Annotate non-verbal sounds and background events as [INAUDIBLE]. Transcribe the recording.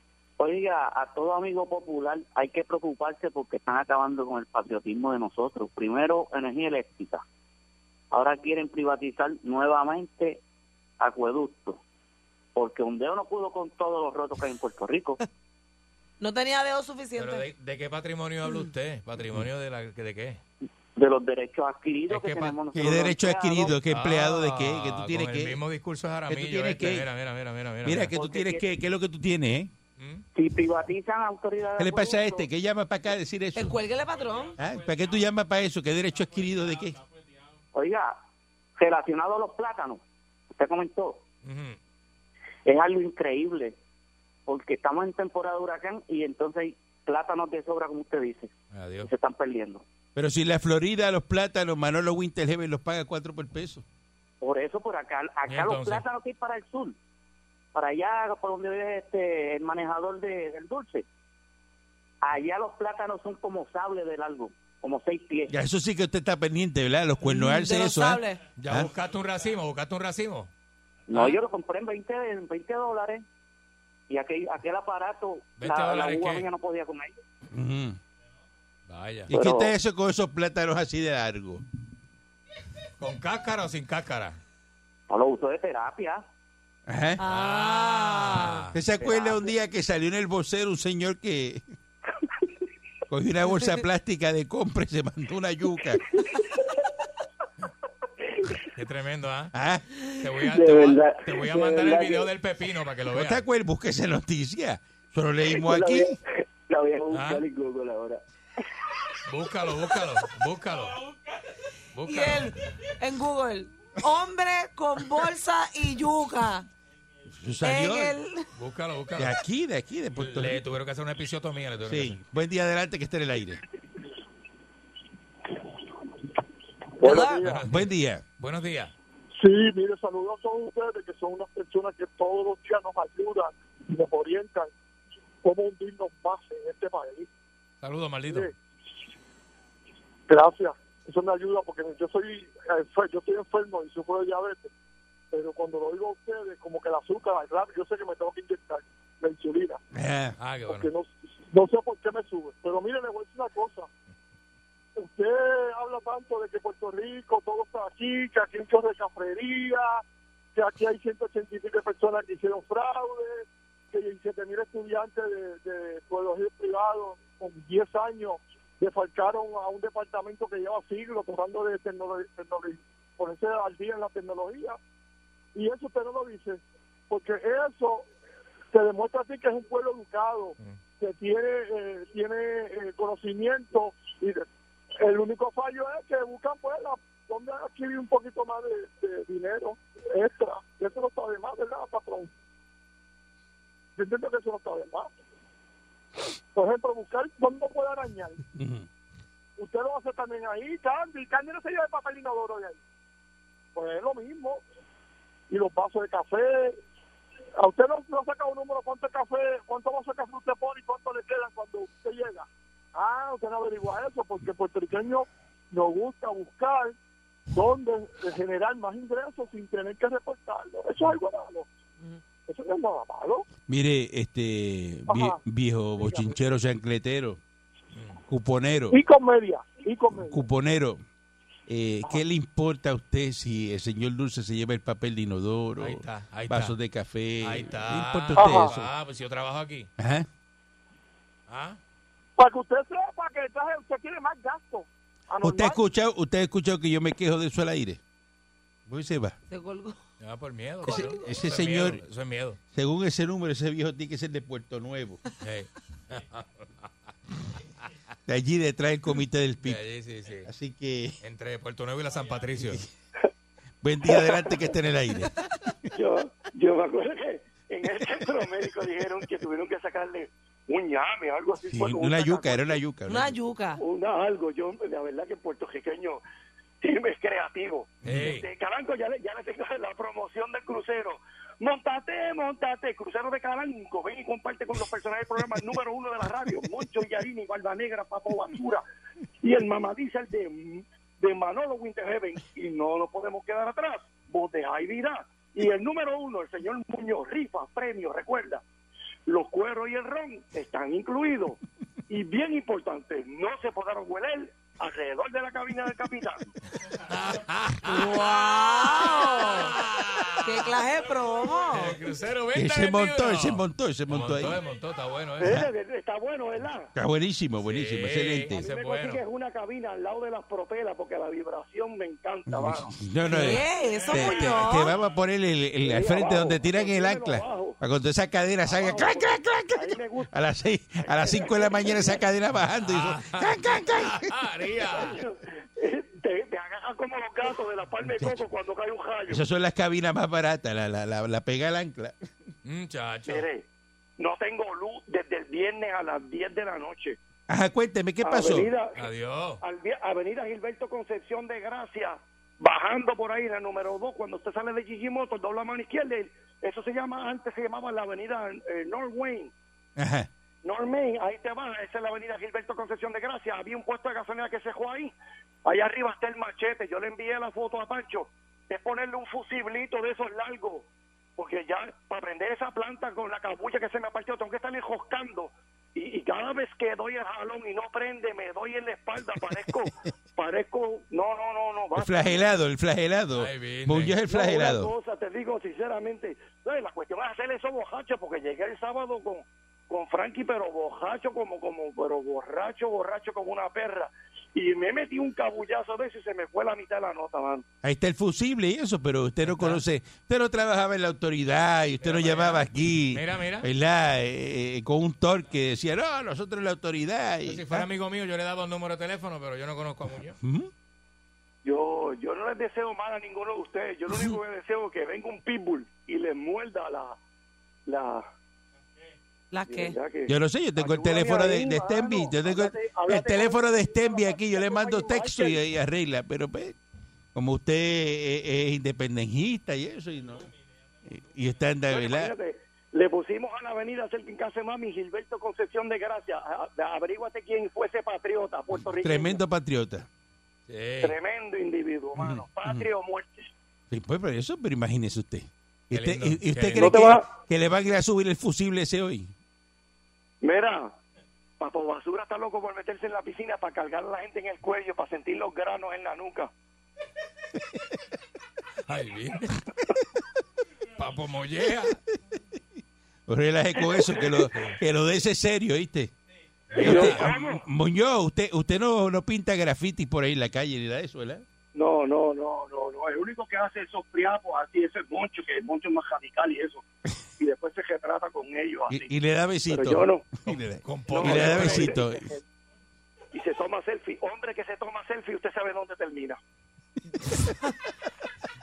Oiga, a todo amigo popular hay que preocuparse porque están acabando con el patriotismo de nosotros. Primero, energía eléctrica. Ahora quieren privatizar nuevamente acueductos. Porque un dedo no pudo con todos los rotos que hay en Puerto [LAUGHS] Rico. No tenía dedo Pero suficiente. de, de qué patrimonio habla Mm. usted? ¿Patrimonio de, la, de qué? De los derechos adquiridos Es que que, pa- tenemos ¿Qué nosotros este los derecho empleados, adquirido? ¿Qué empleado de qué? Ah, Que tú tienes con que... El mismo discurso de Jaramillo. tienes este. que- Mira, mira, mira, mira. Mira, que tú Porque tienes que- que... ¿Qué es lo que tú tienes, eh? ¿Mm? Si privatizan autoridades. ¿Qué le pasa a este? acueductos, ¿Qué llama para acá a decir eso? Encuélguele, Eh, patrón. ¿Ah? ¿Para qué tú llamas para eso? ¿Qué derecho adquirido de qué? Oiga, relacionado a los plátanos, usted comentó, Ujú. es algo increíble. Porque estamos en temporada de huracán y entonces hay plátanos de sobra, como usted dice. Adiós. se están perdiendo. Pero si en la Florida los plátanos, Manolo Winterheaven los paga cuatro por peso. Por eso, por acá, ¿Y acá entonces? los plátanos que hay para el sur, para allá por donde vive este, el manejador de- del dulce, allá los plátanos son como sable de largo, como seis pies. Ya, eso sí que usted está pendiente, ¿verdad? Los cuernos Mm, alce, de los eso. ¿ah? sables. Ya ¿Ah? buscaste un racimo, buscaste un racimo. No, yo lo compré en 20, de- en 20 dólares y aquel, aquel aparato, 20 la, la dólares, uva ¿qué? mía no podía comer. Ujú. Vaya. ¿Y qué Pero- está eso con esos plátanos así de largo? ¿Con cáscara o sin cáscara? No lo usó de terapia. Ajá. Ah. ¿Eh? ¿Usted se acuerda un día que salió en el vocero un señor que [LAUGHS] cogió una bolsa plástica de compra y se mandó una yuca? Qué tremendo, ¿ah? ¿Ah? Te voy a, De te voy a- verdad, te voy a de mandar el verdad video que- del pepino para que lo ¿No te veas. acuerdas? Busque esa noticia. Solo [LAUGHS] leímos La aquí. voy a- La voy a buscar Ah. en Google ahora. Búscalo, búscalo, búscalo. Y Búscalo. él, en Google, hombre con bolsa y yuca. Eso salió En el... Búscalo, de búscalo. aquí, de aquí, de Puerto Le Rico. tuvieron que hacer una episiotomía. Le tuvieron que Sí. Buen día adelante que esté en el aire. Hola. hacer. Buen día. Buenos días. Sí, mire, saludos a todos ustedes que son unas personas que todos los días nos ayudan y nos orientan cómo hundirnos más en este país. Saludos, maldito. Mire, gracias, eso me ayuda porque yo soy enfer- yo estoy enfermo y sufro de diabetes, pero cuando lo oigo a ustedes, como que el azúcar, el rap, yo sé que me tengo que inyectar la insulina, Ah, Ah, qué porque bueno. no, no sé por qué me sube. Pero mire, le voy a decir una cosa. Usted habla tanto de que Puerto Rico, todo está aquí, que aquí hay muchos de cafrería, que aquí hay 187 personas que hicieron fraude, que 17 mil estudiantes de, de colegios privados con 10 años defalcaron a un departamento que lleva siglos tratando de tecnología, ponerse al día en la tecnología. Y eso usted no lo dice, porque eso te demuestra a ti que es un pueblo educado, que tiene, eh, tiene eh, conocimiento y de- el único fallo es que buscan pues la, donde adquirir un poquito más de, de dinero extra. Y eso no está de más, ¿verdad, patrón? Yo entiendo que eso no está de más. Por ejemplo, buscar dónde puede arañar. Ujú. Usted lo hace también ahí, Candy. Candy no se lleva el papel inodoro de ahí. Pues es lo mismo. Y los vasos de café. A usted no, no saca un número cuánto café, cuánto vaso de café usted pone y cuánto le quedan cuando usted llega. Ah, usted no averigua eso porque el puertorriqueño nos gusta buscar dónde generar más ingresos sin tener que reportarlo. Eso es algo malo. Eso no es nada malo. Mire, este vie- Ajá. viejo bochinchero chancletero, cuponero, Y comedia, y comedia. cuponero, eh, ¿qué le importa a usted si el señor Dulce se lleva el papel de inodoro, Ahí está, ahí está. vasos de café? Ahí está. ¿Le importa a usted Ajá. eso? Ah, pues yo trabajo aquí. Ajá. Ah, Para que usted sepa que el traje usted tiene más gasto. Anormal. ¿Usted ha escuchado, usted ha escuchado que yo me quejo de eso al aire? Voy se va. Se colgó. me va por miedo. Ese- cabrón. ese Eso es señor- miedo, eso es miedo. Según ese número, ese viejo tiene que ser de Puerto Nuevo, Hey. de allí detrás del comité del [LAUGHS] PIB. Sí, sí, sí. Así que, Entre Puerto Nuevo y la San Patricio. buen día adelante que esté en el aire. Yo, yo me acuerdo que en el centro médico dijeron que tuvieron que sacarle un ñame o algo así. Sí, por un una yuca, sacacorcho. era una yuca. Una yuca. Una algo. Yo, la verdad que el puertorriqueño sí es creativo. Ey. Este, Calanco, ya le, ya le tengo la promoción del crucero. Montate, montate, crucero de Calanco. Ven y comparte con los personajes del programa número uno de la radio. Moncho Yarini, Barba Negra, Papo Basura. Y el mamadiza el de, de Manolo Winterheaven. Y no nos podemos quedar atrás. Boteja y vida. Y el número uno, el señor Muñoz, rifa, premio, recuerda. Los cueros y el ron están incluidos. Y bien importante, no se podrán hueler alrededor de la cabina del capitán. ¡Qué clase de [LAUGHS] promo! El crucero, Él venta se montó, él ese se montó, él se montó ahí. montó, se montó, está bueno, ¿eh? Eh, Está bueno, ¿verdad? Está buenísimo, buenísimo, Sí, excelente. ese me es bueno. consigues una cabina al lado de las propelas porque la vibración me encanta, mano. No, no, eh, ¿Qué? te, Eso te- te Muñoz. vamos a poner el, el- al Sí, frente abajo, donde tiran el póntelo ancla. abajo. Para cuando esa cadena salga. Abajo, ¡clac, clac, clac, A clac! mí me gusta. A las seis, a las 5 de la mañana esa cadena bajando. Y eso, ¡clac, clac, clac! María. Eh, [LAUGHS] Te, te agarran como los gatos de la palma de coco cuando cae un rayo. Esas son las cabinas más baratas, la, la, la, la pega al ancla. Muchacho. Mire, no tengo luz desde el viernes a las 10 de la noche. Ajá, cuénteme, ¿qué pasó? Avenida, Adiós. al vi- Avenida Gilberto Concepción de Gracia, bajando por ahí la número 2, cuando usted sale de Gigimoto, dobla la mano izquierda, y eso se llama, antes se llamaba la avenida eh, North Wayne. Ajá. Normain, ahí te va, esa es la avenida Gilberto Concepción de Gracia, había un puesto de gasolina que se fue ahí, allá arriba está el machete, yo le envié la foto a Pancho, es ponerle un fusiblito de esos largos, porque ya para prender esa planta con la cabulla que se me ha partido, tengo que estar enjoscando, y, y cada vez que doy el jalón y no prende, me doy en la espalda, parezco, parezco, no, no, no, no, El basta. flagelado, el flagelado. Ay, viene. Muñoz el No, una flagelado. cosa, te digo sinceramente, no, la cuestión es hacer esos borrachos, porque llegué el sábado con, con Frankie, pero borracho, como, como, pero borracho, borracho como una perra. Y me metí un cabullazo de eso y se me fue la mitad de la nota, mano. Ahí está el fusible y eso, pero usted no conoce, usted no trabajaba en la autoridad y usted no llamaba aquí, Mira, mira. ¿verdad? Eh, eh, con un torque decía, no, nosotros la autoridad. y- Si fuera amigo mío, yo le daba un número de teléfono, pero yo no conozco a Muñoz. Ujú. Yo, yo no les deseo mal a ninguno de ustedes. Yo lo único que deseo es que venga un pitbull y les muerda la... la ¿Las qué? ya que- Ah, Yo no sé, yo tengo el Ayúdame teléfono de, ahí, de Stenby, mano. yo tengo el- Háblate- el, háblate con- teléfono de Stenby aquí, yo le con mando Michael texto y, Michael. y arregla, pero pues, como usted es, es independentista y eso, y no... Y, y está en la ¿verdad? Imagínate, Le pusimos a la avenida cerca en casa de mami Gilberto Concepción de Gracia. A- a- Averíguate quién fuese patriota, puertorriqueño. Tremendo patriota. Sí. Tremendo individuo, mano. Patria o muerte. Sí, pues, pero eso, pero imagínese usted. Qué Usted- lindo, y- y qué usted cree lindo. No te que, vas- que le van a ir a subir el fusible ese hoy? Mira, Papo Basura está loco por meterse en la piscina para cargar a la gente en el cuello, para sentir los granos en la nuca. Ay, [LAUGHS] bien. Papo Molleja. Pues Relaje con eso, [LAUGHS] que lo, que lo de ese serio, ¿viste? Yo, Usted- Muñoz, usted, usted no, no pinta graffiti por ahí en la calle ni nada de eso, ¿verdad? no, no, no, no, no. El único que hace esos priapos así es el moncho, que el moncho es más radical y eso. Y después se retrata con ellos así. Y, y le da besito. Pero yo no. Y le da, Con No, poco. y le da no, besito. Y se toma selfie. Hombre que se toma selfie, usted sabe dónde termina.